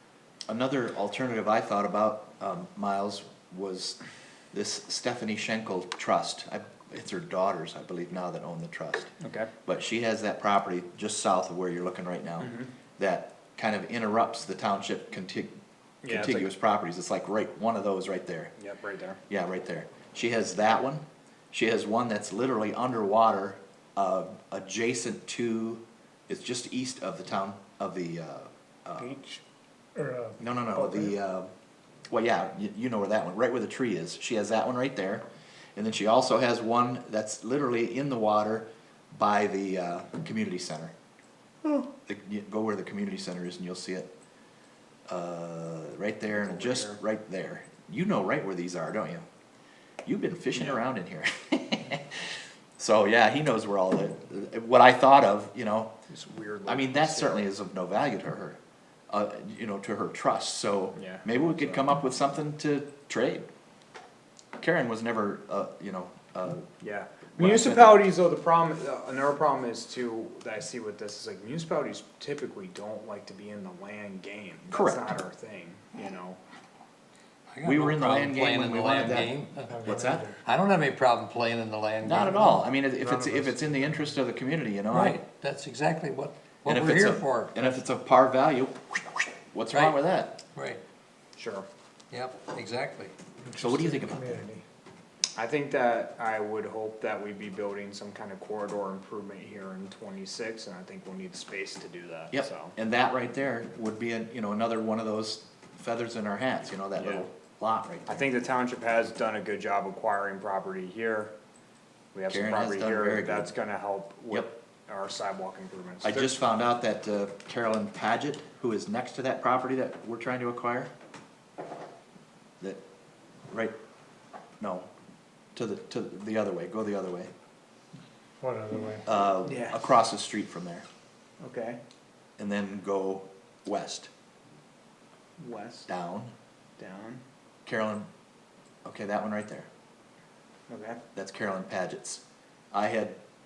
Another alternative I thought about, um, Miles, was this Stephanie Schenkel Trust. I, it's her daughters, I believe, now that own the trust. Okay. But she has that property just south of where you're looking right now, Mm-hmm. that kind of interrupts the township contig- Yeah, it's like- contiguous properties. It's like right, one of those right there. Yep, right there. Yeah, right there. She has that one. She has one that's literally underwater, uh, adjacent to, it's just east of the town, of the, uh, uh, Beach, or, uh, no, no, no, Okay. the, uh, well, yeah, you, you know where that one, right where the tree is, she has that one right there. And then she also has one that's literally in the water by the, uh, community center. The- you Go where the community center is and you'll see it, uh, right there Over and just here. right there. You know right where these are, don't you? You've been fishing around in here. So, yeah, he knows where all the, what I thought of, you know, It's weird. I mean, looking that city. certainly is of no value to her, uh, you know, to her trust, so Yeah. maybe we could come up with something to trade. Karen was never, uh, you know, uh, Yeah, When I said that- municipalities though, the problem, uh, another problem is too, that I see with this, is like municipalities typically don't like to be in the land game. Correct. That's not our thing, you know? I got We no were in the problem land game playing when in we the wanted land game. what's that? I don't have any problem playing in the land game. Not at all, I mean, if- if None it's, of if us. it's in the interest of the community, you know, I. Right, that's exactly what, and what if we're it's here a- for. And if it's of par value, what's wrong Right. with that? Right, Sure. yep, exactly. So what do you think about that? community. I think that I would hope that we'd be building some kind of corridor improvement here in twenty-six, and I think we'll need space to do that, so. Yep, and that right there would be, a- you know, another one of those feathers in our hats, you know, that Yeah. little lot right I there. think the township has done a good job acquiring property here. We have some Karen has property done very here, good. that's gonna help with Yep. our sidewalk improvements. I just found out that uh, Carolyn Paget, who is next to that property that we're trying to acquire, that, right, no, to the, to the other way, go the other way, What other way? uh, Yeah. across the street from there, Okay, and then go west, west, down, down, Carolyn, okay, that one right there, okay. that's Carolyn Paget's. I had